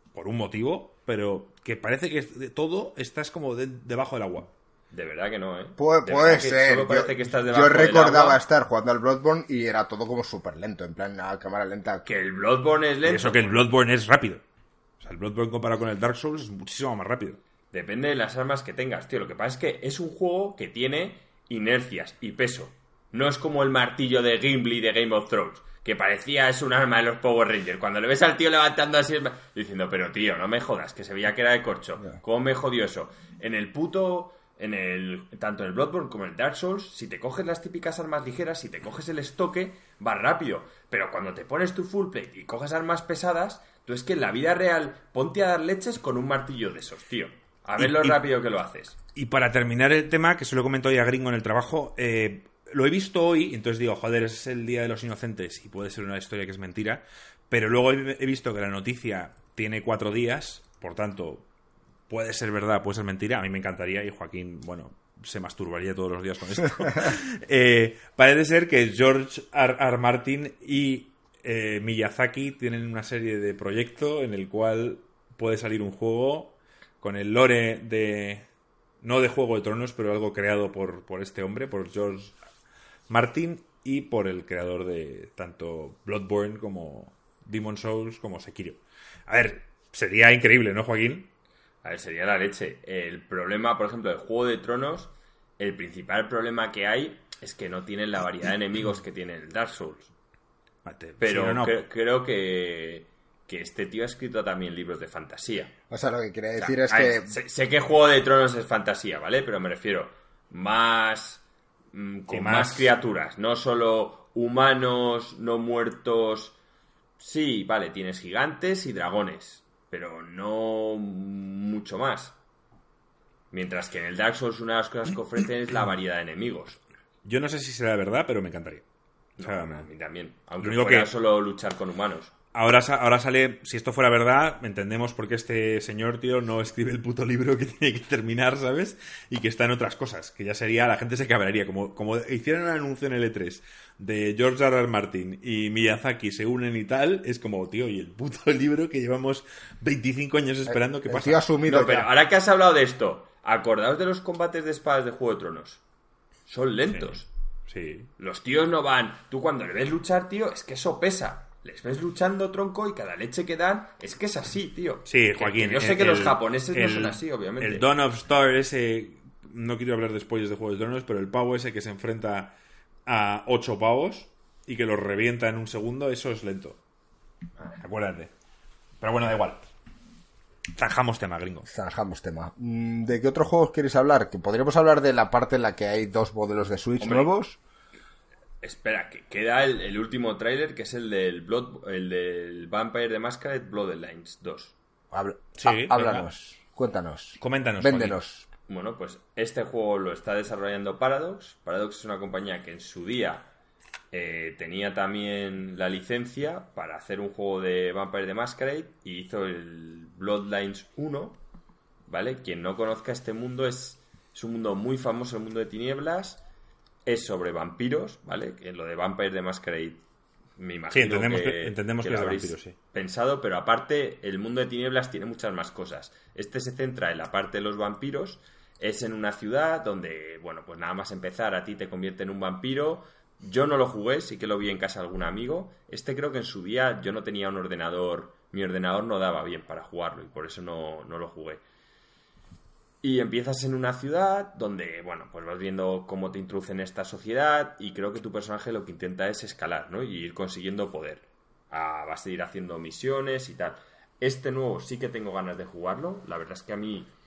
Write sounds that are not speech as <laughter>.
por un motivo, pero que parece que de- todo estás como de- debajo del agua. De verdad que no, ¿eh? Puede, De puede verdad que ser. solo Yo, parece que estás yo debajo del recordaba estar jugando al Bloodborne y era todo como súper lento, en plan a cámara lenta. Que el Bloodborne es Y lento. eso que el Bloodborne es rápido. O sea, el Bloodborne comparado con el Dark Souls es muchísimo más rápido. Depende de las armas que tengas, tío. Lo que pasa es que es un juego que tiene inercias y peso. No es como el martillo de Gimli de Game of Thrones, que parecía es un arma de los Power Rangers. Cuando le ves al tío levantando así, el diciendo, pero tío, no me jodas, que se veía que era de corcho. ¿Cómo me jodió eso? En el puto... En el, tanto en el Bloodborne como en el Dark Souls, si te coges las típicas armas ligeras, si te coges el estoque, vas rápido. Pero cuando te pones tu full plate y coges armas pesadas, tú es que en la vida real ponte a dar leches con un martillo de esos, tío. A ver Y- lo y- rápido que lo haces. Y para terminar el tema, que se lo comento hoy a Gringo en el trabajo, eh, lo he visto hoy, entonces digo, joder, es el Día de los Inocentes y puede ser una historia que es mentira, pero luego he he visto que la noticia tiene cuatro días, por tanto, puede ser verdad, puede ser mentira, a mí me encantaría y Joaquín, bueno, se masturbaría todos los días con esto. <laughs> Eh, parece ser que George R. R. Martin y eh, Miyazaki tienen una serie de proyecto en el cual puede salir un juego con el lore de no de Juego de Tronos, pero algo creado por, por este hombre, por George Martin y por el creador de tanto Bloodborne como Demon Souls como Sekiro. A ver, sería increíble, ¿no, Joaquín? A ver, sería la leche. El problema, por ejemplo, del Juego de Tronos, el principal problema que hay es que no tienen la variedad de enemigos que tiene el Dark Souls. Mate, Pero sí no. cre- creo que, que este tío ha escrito también libros de fantasía. O sea, lo que quiere O sea, decir es que. sé, sé que Juego de Tronos es fantasía, ¿vale? Pero me refiero más mm, con más... más- criaturas, no solo humanos, no muertos. Sí, vale, tienes gigantes y dragones, pero no mucho más. Mientras que en el Dark Souls una de las cosas que ofrecen es la variedad de enemigos. Yo no sé si será verdad, pero me encantaría. O sea, No, a mí también. Aunque lo único fuera que- solo luchar con humanos. Ahora, ahora sale, si esto fuera verdad, entendemos por qué este señor, tío, no escribe el puto libro que <laughs> tiene que terminar, ¿sabes? Y que está en otras cosas, que ya sería, la gente se cabrearía. Como, como hicieron un anuncio en el E3 de George R. R. Martin y Miyazaki se unen y tal, es como, tío, y el puto <laughs> libro que llevamos 25 años esperando que tío asumido No, pero ahora que has hablado de esto, acordaos de los combates de espadas de Juego de Tronos. Son lentos. Sí. Los tíos no van. Tú cuando le ves luchar, tío, es que eso pesa. Les ves luchando, tronco, y cada leche que dan es que es así, tío. Sí, Joaquín. que yo sé el- que los el- japoneses no son así, obviamente. El Dawn of Star, ese. No quiero hablar de spoilers de Juegos de Tronos, pero el pavo ese que se enfrenta a ocho pavos y que los revienta en un segundo, eso es lento. Acuérdate. Pero bueno, da igual. Zanjamos tema, gringo. Zanjamos tema. Mm, ¿De qué otros juegos queréis hablar? Que podríamos hablar de la parte en la que hay dos modelos de Switch Hombre. nuevos. Espera, que queda el, el último tráiler, que es el del Blood, el del Vampire de Masquerade Bloodlines 2. Habla- Sí, venga. háblanos, cuéntanos. Coméntanos, Véndenos. Bueno, pues este juego lo está desarrollando Paradox. Paradox es una compañía que en su día eh, tenía también la licencia para hacer un juego de Vampire the Masquerade y hizo el Bloodlines 1. ¿Vale? Quien no conozca este mundo es, es un mundo muy famoso, el mundo de tinieblas. Es sobre vampiros, ¿vale? Que lo de Vampire the Masquerade me imagino entendemos que, que- entendemos que es de habréis sí. pensado, pero aparte el mundo de tinieblas tiene muchas más cosas. Este se centra en la parte de los vampiros, es en una ciudad donde, bueno, pues nada más empezar a ti te convierte en un vampiro. Yo no lo jugué, sí que lo vi en casa de algún amigo. Este creo que en su día yo no tenía un ordenador, mi ordenador no daba bien para jugarlo y por eso no, no lo jugué. Y empiezas en una ciudad donde, bueno, pues vas viendo cómo te introducen en esta sociedad y creo que tu personaje lo que intenta es escalar, ¿no? Y ir consiguiendo poder. A base de ir haciendo misiones y tal. Este nuevo sí que tengo ganas de jugarlo. La verdad es que a mí,